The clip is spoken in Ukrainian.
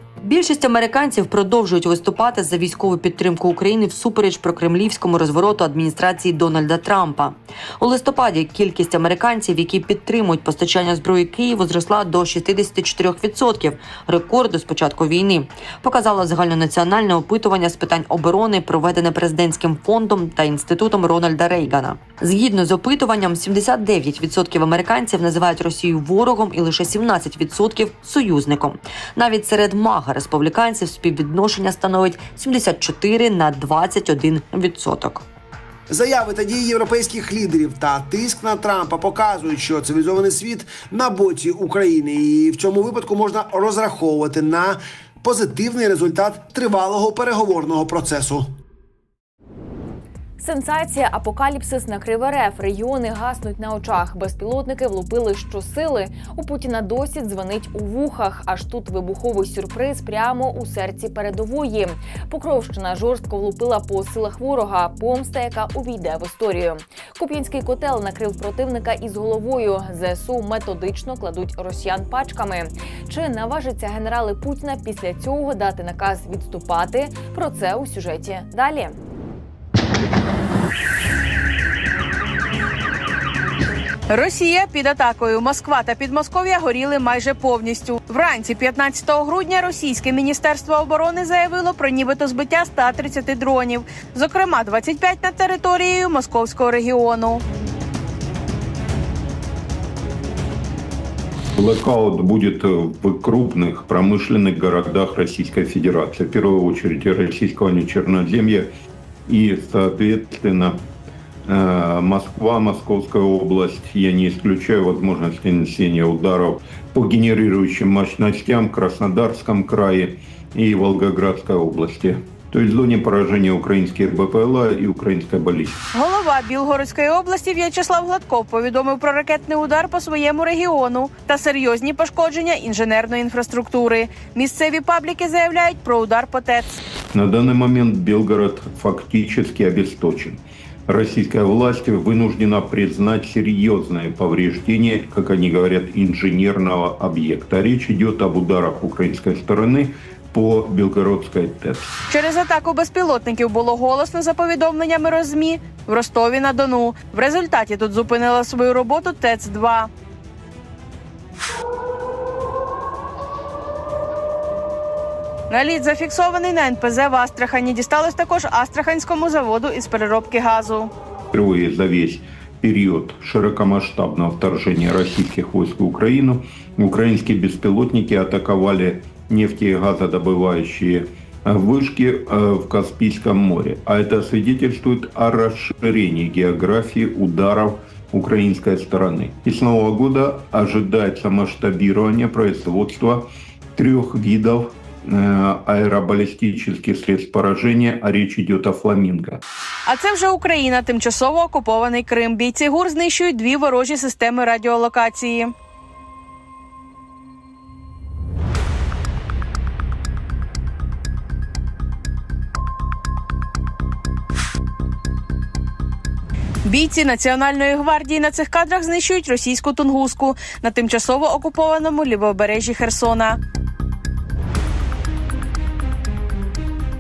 Більшість американців продовжують виступати за військову підтримку України всупереч прокремлівському розвороту адміністрації Дональда Трампа. У листопаді кількість американців, які підтримують постачання зброї Києву, зросла до 64% рекорду з початку війни. Показало загальнонаціональне опитування з питань оборони, проведене президентським фондом та інститутом Рональда Рейгана. Згідно з опитуванням, 79% американців називають Росію ворогом і лише 17% союзником. Навіть серед мага республіканців співвідношення становить 74 на 21%. Заяви та дії європейських лідерів та тиск на Трампа показують, що цивілізований світ на боці України, і в цьому випадку можна розраховувати на позитивний результат тривалого переговорного процесу. Сенсація апокаліпсис накрив РФ. Регіони гаснуть на очах. Безпілотники влупили щосили. У Путіна досі дзвонить у вухах. Аж тут вибуховий сюрприз прямо у серці передової. Покровщина жорстко влупила по силах ворога. Помста, яка увійде в історію. Куп'янський котел накрив противника із головою. ЗСУ методично кладуть росіян пачками. Чи наважаться генерали Путіна після цього дати наказ відступати? Про це у сюжеті далі. Росія під атакою Москва та Підмосков'я горіли майже повністю. Вранці 15 грудня Російське міністерство оборони заявило про нібито збиття 130 дронів, зокрема 25 над територією московського регіону. Блэкаут будет в крупных промышленных городах Российской Федерации. В первую очередь российского Черноземья и, соответственно, э, Москва, Московская область. Я не исключаю возможности нанесения ударов по генерирующим мощностям в Краснодарском крае и Волгоградской области. То есть в зоне поражения украинских БПЛА и украинская баллистика. Голова Білгородської області В'ячеслав Гладков повідомив про ракетний удар по своєму регіону та серйозні пошкодження інженерної інфраструктури. Місцеві пабліки заявляють про удар по ТЕЦ. На данный момент Белгород фактически обесточен. Российская власть вынуждена признать серьезное повреждение, как они говорят, инженерного объекта. Речь идет об ударах украинской стороны по Білгородській ТЕС. через атаку безпілотників було голосно за повідомленнями розмі в Ростові на Дону. В результаті тут зупинила свою роботу ТЕЦ 2 Наліт зафіксований на НПЗ в Астрахані. Дісталось також Астраханському заводу із переробки газу. Впервые за весь период широкомасштабного вторжения российских войск в Украину украинские беспилотники атаковали нефти и газодобывающие вишки е, в Каспийском море. А это свидетельствует о расширении географии ударов украинской стороны. И с Нового года ожидается масштабирование производства трех видов э, аэробаллистических средств поражения, а речь идет о фламинго. А це вже Україна, тимчасово окупований Крим. Бійці ГУР знищують дві ворожі системи радіолокації. Бійці Національної гвардії на цих кадрах знищують російську тунгуску на тимчасово окупованому лівобережжі Херсона.